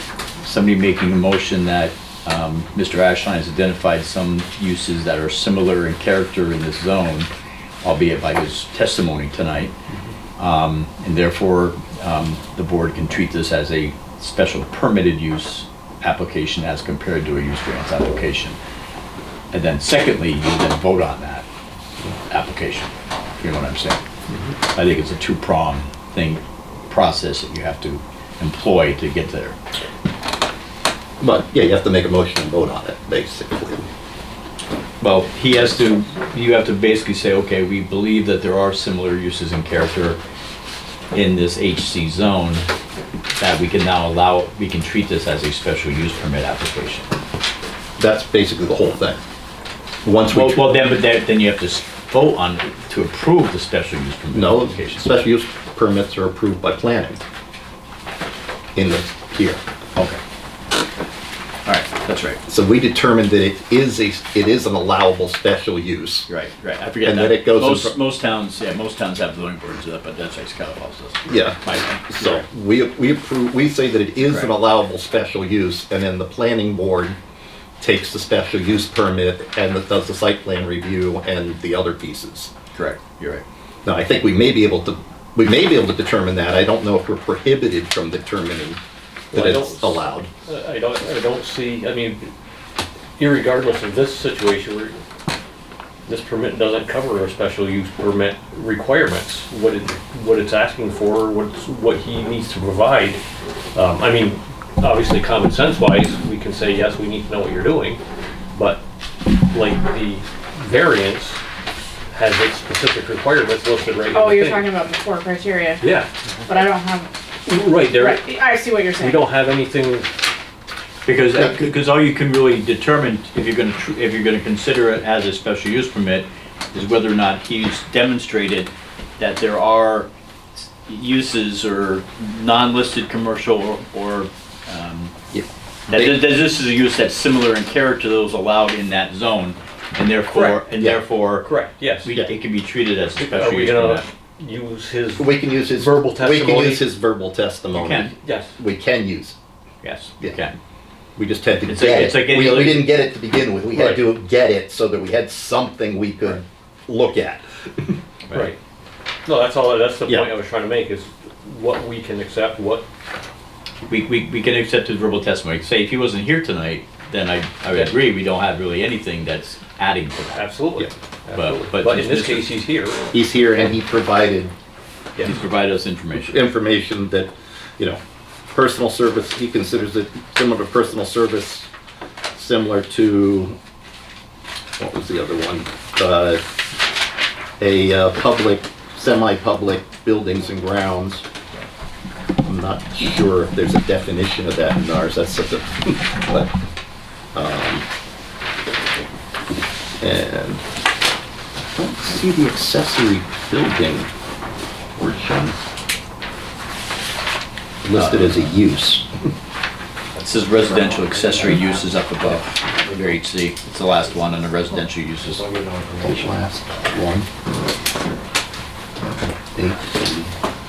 somebody making a motion that um, Mr. Ashline has identified some uses that are similar in character in this zone, albeit by his testimony tonight. Um, And therefore, um, the board can treat this as a special permitted use application as compared to a use variance application. And then secondly, you then vote on that application, if you know what I'm saying. I think it's a two-prong thing, process that you have to employ to get there. But, yeah, you have to make a motion and vote on it, basically. Well, he has to, you have to basically say, okay, we believe that there are similar uses in character in this HC zone, that we can now allow, we can treat this as a special use permit application. That's basically the whole thing. Once Well, we, well, then, but then then you have to s- vote on, to approve the special use permit no, application. special use permits are approved by planning in the, here. Okay. All right, that's right. So we determined that it is a, it is an allowable special use. Right, right, I forget And that. then it goes in Most, front- most towns, yeah, most towns have zoning boards, uh, but that's right, Scout Falls does. Yeah. My town. So we, we approve, we say that it is an Correct. allowable special use, and then the planning board takes the special use permit and it does the site plan review and the other pieces. Correct, you're right. Now, I think we may be able to, we may be able to determine that. I don't know if we're prohibited from determining that Well, I it's don't- allowed. I I don't, I don't see, I mean, irregardless of this situation, where this permit doesn't cover a special use permit requirements, what it, what it's asking for, what's, what he needs to provide. Um, I mean, obviously common sense wise, we can say, yes, we need to know what you're doing, but like the variance has its specific requirements listed right in the Oh, you're thing. talking about the four criteria, Yeah, but I don't have, right, there, right, I see what you're we saying. don't have anything Because, because all you can really determine if you're gonna, tr- if you're gonna consider it as a special use permit is whether or not he's demonstrated that there are uses or non-listed commercial or- or, um, Yeah. that that this is a use that's similar in character to those allowed in that zone, and therefore, Correct. and Yeah. therefore. Correct, yes. we- It can be treated as a Are special we use gonna permit. use his, We can use his. Verbal We can testimony? use his verbal testimony. You can. yes, We can use. it. Yes, Yeah. okay. We just had to It's like- get it's it. like any We, other- we didn't get it to begin with. We had Right. to get it so that we had something we could look at. right. No, that's all, that's the Yeah. point I was trying to make, is what we can accept, what, we, we, we can accept his verbal testimony. Say if he wasn't here tonight, then I, I would agree, we don't have really anything that's adding to that. absolutely. Yeah. But- absolutely. but But in this- this case, he's here. He's here and he provided He's provided us information. information that, you know, personal service, he considers it similar to personal service, similar to, what was the other one? Uh, A uh, public, semi-public buildings and grounds. I'm not sure if there's a definition of that in ours, that's such a, but, um, and I don't see the accessory building portion listed as a use. It says residential accessory uses up above, under HC. It's the last one under residential uses. Last one. Eight,